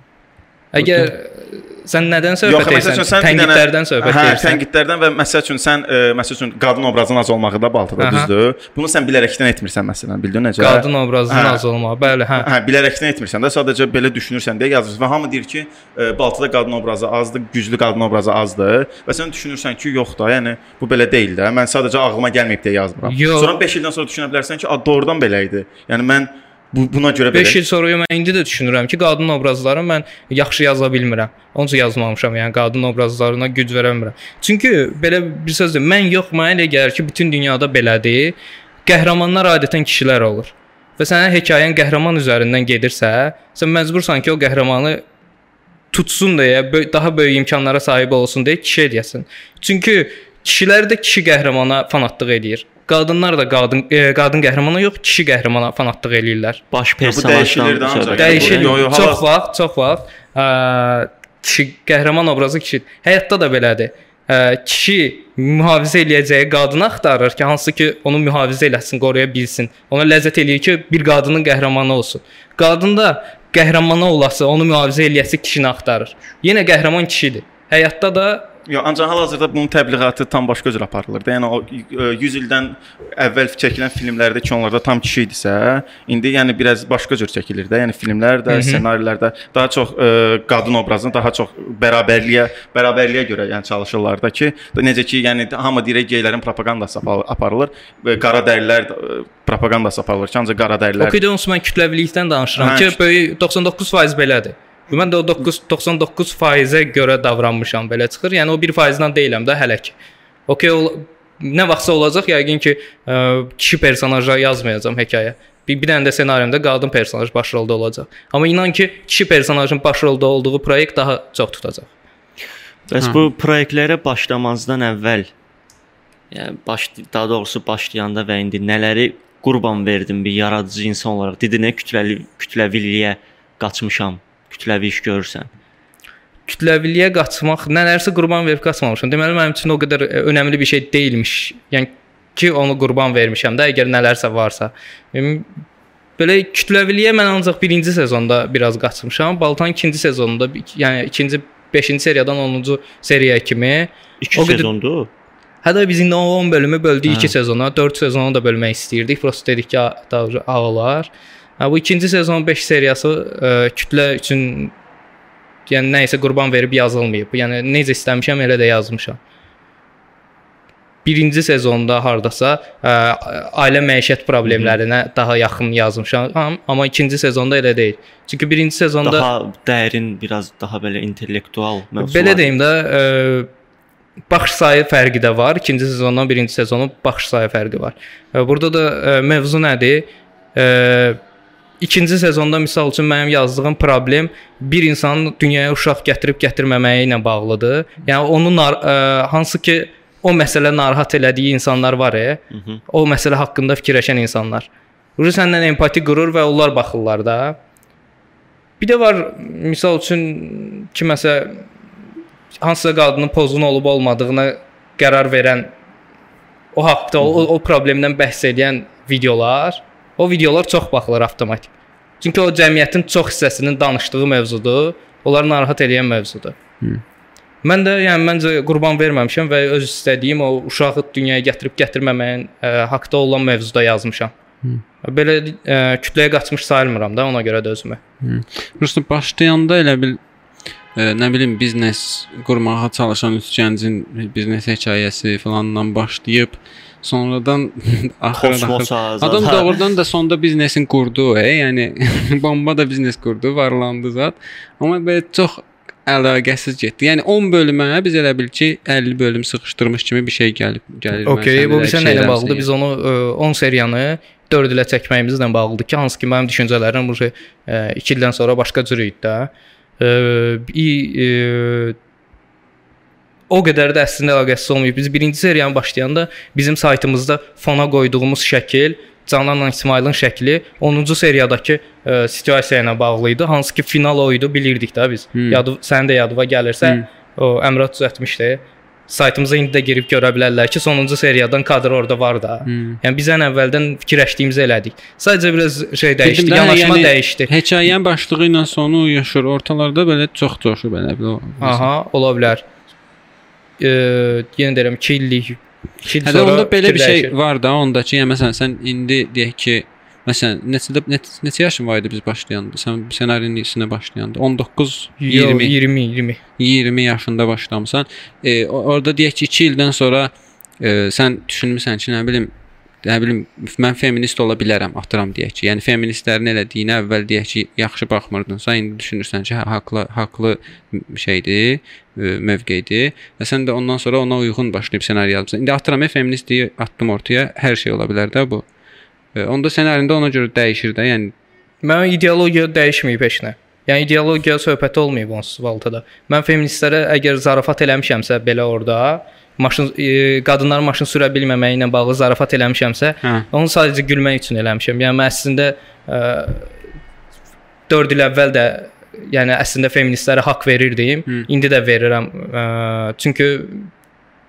Əgər sən nədən söhbət edirsən? Tənqidlərdən söhbət Hə, edirsən. tənqidlərdən və məsəl üçün sən ə, məsəl üçün qadın obrazının az olmağı da baltada düzdür. Bunu sən bilərəkdən etmirsən məsələn, bildin necə? Qadın obrazının Hə. az olmağı. Bəli, hə. Hə, bilərəkdən etmirsən də, sadəcə belə düşünürsən deyə yazırsan və hamı deyir ki, ə, baltada qadın obrazı azdır, güclü qadın obrazı azdır və sən düşünürsən ki, yox da, yəni bu belə deyil də. Mən sadəcə ağlıma gəlməyib deyə yazmıram. Yox. Sonra 5 ildən sonra düşünə bilərsən ki, a doğrudan belə idi. Yəni mən Bu buna görə 5 belə. il sonra mən indi də düşünürəm ki, qadın obrazlarını mən yaxşı yaza bilmirəm. Onun üçün yazmamışam, yəni qadın obrazlarına güc verə bilmirəm. Çünki belə bir sözdür, mən yox, mənə elə gəlir ki, bütün dünyada belədir. Qəhrəmanlar adətən kişilər olur. Və sənin hekayən qəhrəman üzərindən gedirsə, sən məcbursan ki, o qəhrəmanı tutsun deyə, daha böyük imkanlara sahib olsun deyə kişi edəsən. Çünki kişilər də kişi qəhrəmana fanatlıq eləyir. Qadınlar da qadın e, qadın qəhrəmana yox, kişi qəhrəmana fanatlıq eləyirlər. Baş dəyişilir personajdan Dəyişir. gedir. Yo, yo, çox vaxt, çox vaxt ə, kişi qəhrəman obrazı kişi. Həyatda da belədir. Ə, kişi mühafizə eləyəcəyi qadını axtarır ki, hansı ki onu mühafizə eləsin, qoruya bilsin. Ona ləzzət eləyir ki, bir qadının qəhrəmanı olsun. Qadın da qəhrəmanı olası, onu mühafizə eləyəsi kişini axtarır. Yenə qəhrəman kişidir. Həyatda da Yo, ancaq hal-hazırda bunun təbliğatı tam başqa cür aparılır. Yəni o e, 100 ildən əvvəl çəkilən filmlərdə ki, onlarda tam kişi idisə, indi yəni biraz başqa cür çəkilir də. Yəni filmlər də, ssenarilərdə daha çox ə, qadın obrazını daha çox bərabərliyə, bərabərliyə görə yəni çalışırlar da ki, necə ki, yəni hamı deyir geylərin propaqandası apar- aparılır, qara dərilər də, ə, propaqandası aparılır ki, ancaq qara dərilər Okey, onsuz mən kütləvilikdən danışıram Hə, ki, böyük 99% belədir. Mən də o 9 99%-ə görə davranmışam belə çıxır. Yəni o 1%-dən deyiləm də hələ ki. Okey, ol nə vaxtsa olacaq yəqin ki, ə, kişi personaja yazmayacağam hekayə. Bir, bir dənə də ssenariyomda qadın personaj baş rolda olacaq. Amma inan ki, kişi personajın baş rolda olduğu proyekt daha çox tutacaq. Bəs bu proyektlərə başlamazdan əvvəl yəni baş daha doğrusu başlayanda və indi nələri qurban verdim bir yaradıcı insan olaraq? Dedinə kütləli kütləviliyə qaçmışam. Kütləvi iş görürsən. kütləviliyə qaçmaq, nələrsə qurban verib qaçmamışam. Deməli mənim üçün o qədər önəmli bir şey deyilmiş. Yəni ki, onu qurban vermişəm də, əgər nələrsə varsa. Belə kütləviliyə mən ancaq 1-ci sezonda biraz qaçmışam. Baltan 2-ci sezonunda, yəni 2-ci 5-ci seriyadan 10-cu seriyaya kimi 2 O qədər- sezondur. Hətta biz indi o 10 bölümü böldük Hə. 2 sezona, 4 sezonu da bölmək istəyirdik. Prosta dedik ki, daha ağlar. Bu ikinci sezon 5 seriyası ə, kütlə üçün yəni nə isə qurban verib yazılmayıb. Yəni necə istəmişəm elə də yazmışam. Birinci sezonda hardasa ə, ailə məişət problemlərinə daha yaxın yazmışam, am- amma ikinci sezonda elə deyil. Çünki birinci sezonda Daha dərin, biraz daha belə intellektual mövzular. Belə deyim də, ə, baxış sayı fərqi də var. İkinci sezondan birinci sezonun baxış sayı fərqi var. Burada da ə, mövzu nədir? Ə, ikinci sezonda misal üçün mənim yazdığım problem bir insanın dünyaya uşaq gətirib gətirməməyi ilə bağlıdır. Yəni onun ə, hansı ki o məsələ narahat elədiyi insanlar var, e, o məsələ haqqında fikirləşən insanlar. Uru səndən empati qurur və onlar baxırlar da. Bir də var misal üçün kiməsə hansısa qadının pozun olub olmadığına qərar verən o haqqda o, o problemdən bəhs edən videolar, o videolar çox baxılır avtomatik. Çünki o cəmiyyətin çox hissəsinin danışdığı mövzudur. Onlar narahat edən mövzudur. Mən də yəni məncə qurban verməmişəm və öz istədiyim o uşağı dünyaya gətirib gətirməməyin ə, haqqda olan mövzuda yazmışam. Belə ə, kütləyə qaçmış sayılmıram da ona görə də özümü. Prosta başlayanda elə bil e, nə bilim biznes qurmağa çalışan üç gəncin biznes hekayəsi falandan başlayıb sonradan axıra Adam doğrudan da sonda biznesin qurdu, e, yəni bomba da biznes qurdu, varlandı zat. Amma belə çox əlaqəsiz getdi. Yəni 10 bölümə biz elə bil ki 50 bölüm sıxışdırmış kimi bir şey gəlib gəlir. Okay, bu bizə şey nə ilə bağlıdır? Biz onu ə, 10 seriyanı 4 ilə çəkməyimizlə bağlıdır ki, hansı ki mənim düşüncələrim bu 2 ildən sonra başqa cür idi də. O qədər də əslində əlaqəsiz olmayıb. Biz birinci seriyanı başlayanda bizim saytımızda fona qoyduğumuz şəkil Cananla İsmailin şəkli 10-cu seriyadakı ə, situasiya ilə bağlı idi. Hansı ki final o idi, bilirdik də biz. Hmm. Yadı sənin də yadıva gəlirsə, o Əmrad düzəltmişdi. Saytımıza indi də girib görə bilərlər ki, sonuncu seriyadan kadr orada var da. Hmm. Yəni biz ən əvvəldən fikirləşdiyimizi elədik. Sadəcə biraz şey dəyişdi, Dedim yanaşma yəni dəyişdi. Hekayənin başlığı ilə sonu uyuşur. Ortalarda belə çox coşur belə bir o. Aha, ola bilər. E, yenə deyirəm 2 illik 2 il Hətta sonra onda belə bir şey var da, onda ki, yəni məsələn sən indi deyək ki, məsələn neçədə neçə, neçə yaşın var idi biz başlayanda? Sən ssenarinin isinə başlayanda 19, 20, 20 20. 20 yaşında başlamısan. E, orada deyək ki, 2 ildən sonra e, sən düşünmüsən ki, nə bilim nə bilim mən feminist ola bilərəm, atıram deyək ki. Yəni feministlərin elədiyinə əvvəl deyək ki, yaxşı baxmırdınsa, indi düşünürsən ki, hə, haqlı haqlı şeydir, ə, mövqedir və sən də ondan sonra ona uyğun başlayıb ssenari yazırsan. İndi atıram feministliyi atdım ortaya, hər şey ola bilər də bu. Ə, onda ssenarində ona görə dəyişir də, yəni Mənim ideologiya dəyişməyib heç nə. Yəni ideologiya söhbəti olmayıb onsuz valtada. Mən feministlərə əgər zarafat eləmişəmsə belə orada maşın e, qadınların maşın sürə bilməməyi ilə bağlı zarafat eləmişəmsə, Hə. onu sadəcə gülmək üçün eləmişəm. Yəni mən əslində ə, 4 il əvvəl də yəni əslində feministlərə haqq verirdim. Hı. İndi də verirəm. Ə, çünki